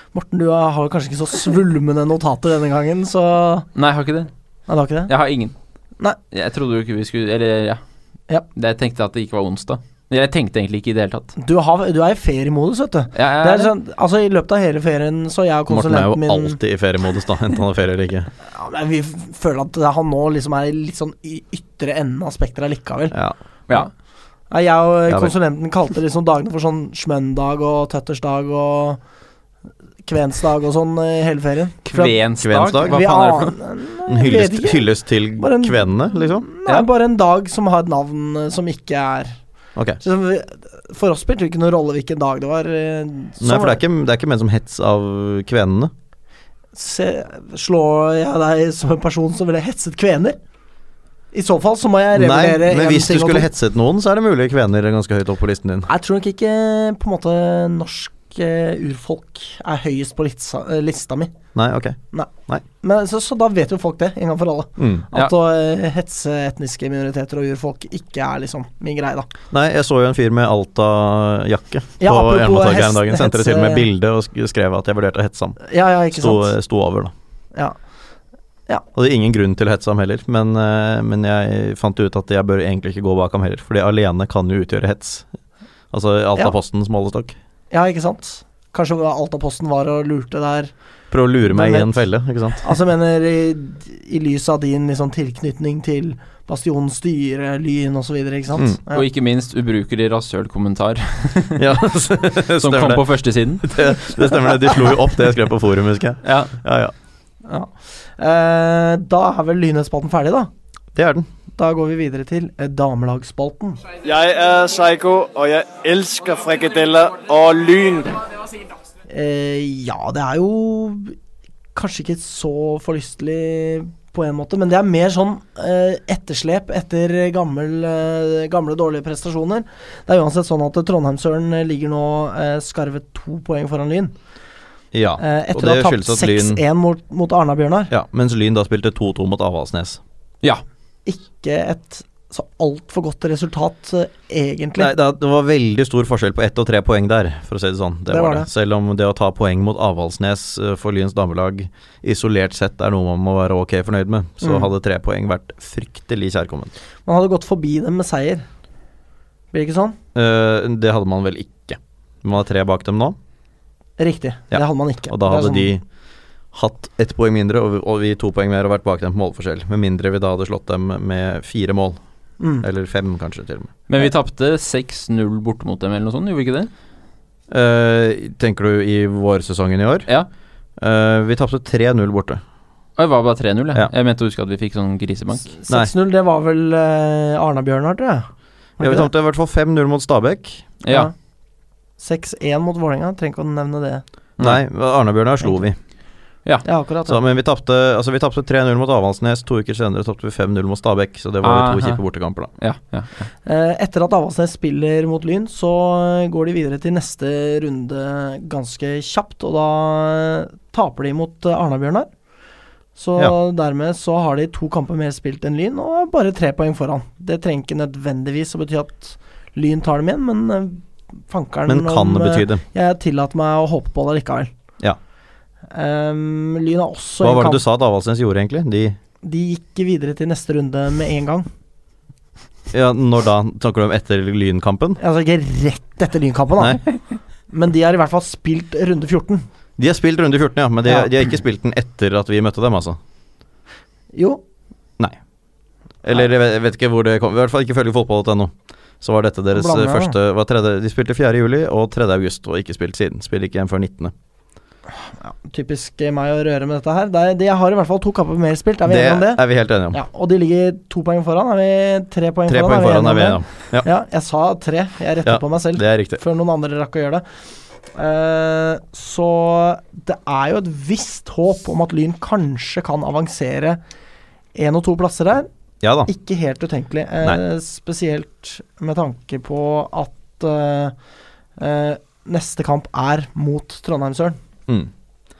Morten, du har har kanskje ikke så svulmende notater denne gangen, så Nei, jeg har ikke det. Nei, du har ikke det? Jeg har ingen. Nei. Jeg trodde jo ikke vi skulle Eller, ja. Ja. Det- Jeg tenkte at det ikke var onsdag. Jeg tenkte egentlig ikke i det hele tatt. Du, har, du er i feriemodus, vet du. Jeg, jeg, Det er sånn, altså I løpet av hele ferien så jeg og Morten er jo konsulenten min alltid i feriemodus, da, enten han har ferie eller ikke. ja, men Vi f- føler at han nå liksom er i litt sånn i ytre enden av spekteret likevel. Ja. ja. Nei, jeg og Ja vel. konsulenten kalte liksom dagene for sånn smøndag og tøttersdag og kvensdag og sånn i hele ferien. For at- Kvensdag? Kvensdag? Hva Vi faen er det for noe? aner- En Nei, jeg vet hyllest, ikke. hyllest til Bare en- kvenene, liksom? Nei, Ja. bare en dag som har et navn eh, som ikke er Ok. så vi- For oss spilte det ikke noen rolle hvilken dag det var. eh, Nei, sånn for det er, ikke, det er ikke menn som hets av kvenene. Se, slår jeg deg som en person som ville hetset kvener? I så fall så må jeg Nei, revurdere men en hvis du ting og to. skulle hetset noen, så er det mulig kvener er ganske høyt opp på listen din. Jeg tror nok ikke eh, på en måte norsk eh, urfolk er høyest på litsa, eh, lista mi. Nei, ok. Men, så, så da vet jo folk det, en gang for alle. Mm. At å eh, hetse etniske minoriteter og urfolk ikke er liksom min greie, da. Nei, jeg så jo en fyr med Alta-jakke Ja, apropos på Jernbanetorget her hest- om dagen. Sendte det til og med hetse- bilde og sk- skrev at jeg vurderte å hetse ham. Ja, ja, ikke Sto, sant. sto over, da. Ja. Hadde ingen grunn til å hetse ham heller, men, eh, men jeg fant ut at jeg bør egentlig ikke gå bak ham heller, fordi alene kan jo utgjøre hets. Altså Ja. Alta-postens målestokk. ja, ikke sant. Kanskje hva Altaposten var og lurte der. Prøv å lure meg i Hvem en vet? felle, ikke sant. Altså, jeg mener, i, i lys av din liksom, tilknytning til Bastion, styre, Lyn osv., ikke sant? Mm. Og ikke minst ubrukelig rasshølkommentar Ja, som som kom på førstesiden. Det, det stemmer det. De slo jo opp det jeg skrev på forum, husker jeg. Ja. Ja, ja. Ja. Eh, da er vel Lynhetsspalten ferdig, da. Det er den. Da går vi videre til eh, damelagsspalten. Jeg er Psycho, og jeg elsker frikadeller og lyn. Eh, ja, det er jo kanskje ikke så forlystelig på en måte, men det er mer sånn eh, etterslep etter gammel, eh, gamle dårlige prestasjoner. Det er uansett sånn at Trondheimsøren ligger nå eh, skarvet to poeng foran Lyn. Ja. Eh, og etter å det ha tapt skyldes at Lyn- 6-1 mot, mot Arna-Bjørnar. Ja, mens Lyn da spilte 2-2 mot Avaldsnes. ja. Ikke et så altfor godt resultat, eh, egentlig. Nei, det det var veldig stor forskjell på ett og tre poeng der, for å si det sånn. Det var det. Selv om det å ta poeng mot Avaldsnes eh, for Lyns damelag isolert sett er noe man må være ok fornøyd med, så Mm. hadde tre poeng vært fryktelig kjærkomment. Man hadde gått forbi dem med seier. Blir det ikke sånn? Eh, det hadde man vel ikke. Man har tre bak dem nå, Riktig. Ja. Det hadde man ikke. og da Det er hadde sånn- de hatt ett poeng mindre og vi, og vi to poeng mer og vært bak dem på målforskjell. Med mindre vi da hadde slått dem med fire mål, mm. eller fem kanskje til og med. Men vi tapte 6-0 borte mot dem, eller noe sånt, gjorde vi ikke det? Eh, tenker du i vårsesongen i år? Ja. Eh, vi tapte 3-0 borte. Oi, det var bare 3-0, jeg. Ja. Jeg mente å huske at vi fikk sånn grisebank. S- 6-0, det var vel eh, Arna-Bjørnar, tror jeg. Var Ja, vi ikke tapte i hvert fall 5-0 mot Stabæk. det? Ja. 6-1 mot Vålerenga, trenger ikke å nevne det. Nei, Arne-Bjørnar slo vi. Ja, akkurat. Så, Ja. men vi tapte altså, vi tapte 3-0 mot Avaldsnes. To uker senere tapte vi 5-0 mot Stabæk, så det Ah, var jo to Aha. kjipe bortekamper, da. Ja, ja. Eh, etter at Avaldsnes spiller mot Lyn, så eh, går de videre til neste runde ganske kjapt, og da eh, taper de mot eh, Arna-Bjørnar. Så Ja. dermed så har de to kamper mer spilt enn Lyn, og er bare tre poeng foran. Det trenger ikke nødvendigvis å bety at Lyn tar dem igjen, men eh, fankeren Men kan om, det eh, bety det? Jeg tillater meg å håpe på det likevel. Ja. Ehm, Lyn har også Hva en var det kamp du sa at Avaldsnes gjorde, egentlig? De De gikk videre til neste runde med en gang. Ja, når da? Snakker du om etter Lynkampen? Altså ikke rett etter Lynkampen, da. Nei. Men de har i hvert fall spilt runde 14. De har spilt runde 14, ja, men de, Ja. de har ikke spilt den etter at vi møtte dem, altså. Jo, Eller jeg vet, jeg vet ikke hvor det kom I hvert fall ikke følge fotball.no. Så var dette deres Blander, da. første var tredje, De spilte 4. juli og 3. august, og ikke spilt siden. Spiller ikke igjen før 19. ja, typisk meg å røre med dette her. Det er, de har i hvert fall to kamper mer spilt, er vi Det enige om det? er vi helt enige om. Ja, og de ligger to poeng foran. Er vi tre poeng Tre foran? poeng foran er vi enige om enige om. det? Ja, jeg sa tre. Jeg retter Ja, på meg selv Det er riktig. før noen andre rakk å gjøre det. Eh, så det er jo et visst håp om at Lyn kanskje kan avansere én og to plasser her. Ja da. Ikke helt utenkelig. Eh, Nei. spesielt med tanke på at eh, eh, neste kamp er mot Trondheim-Søren. Mm.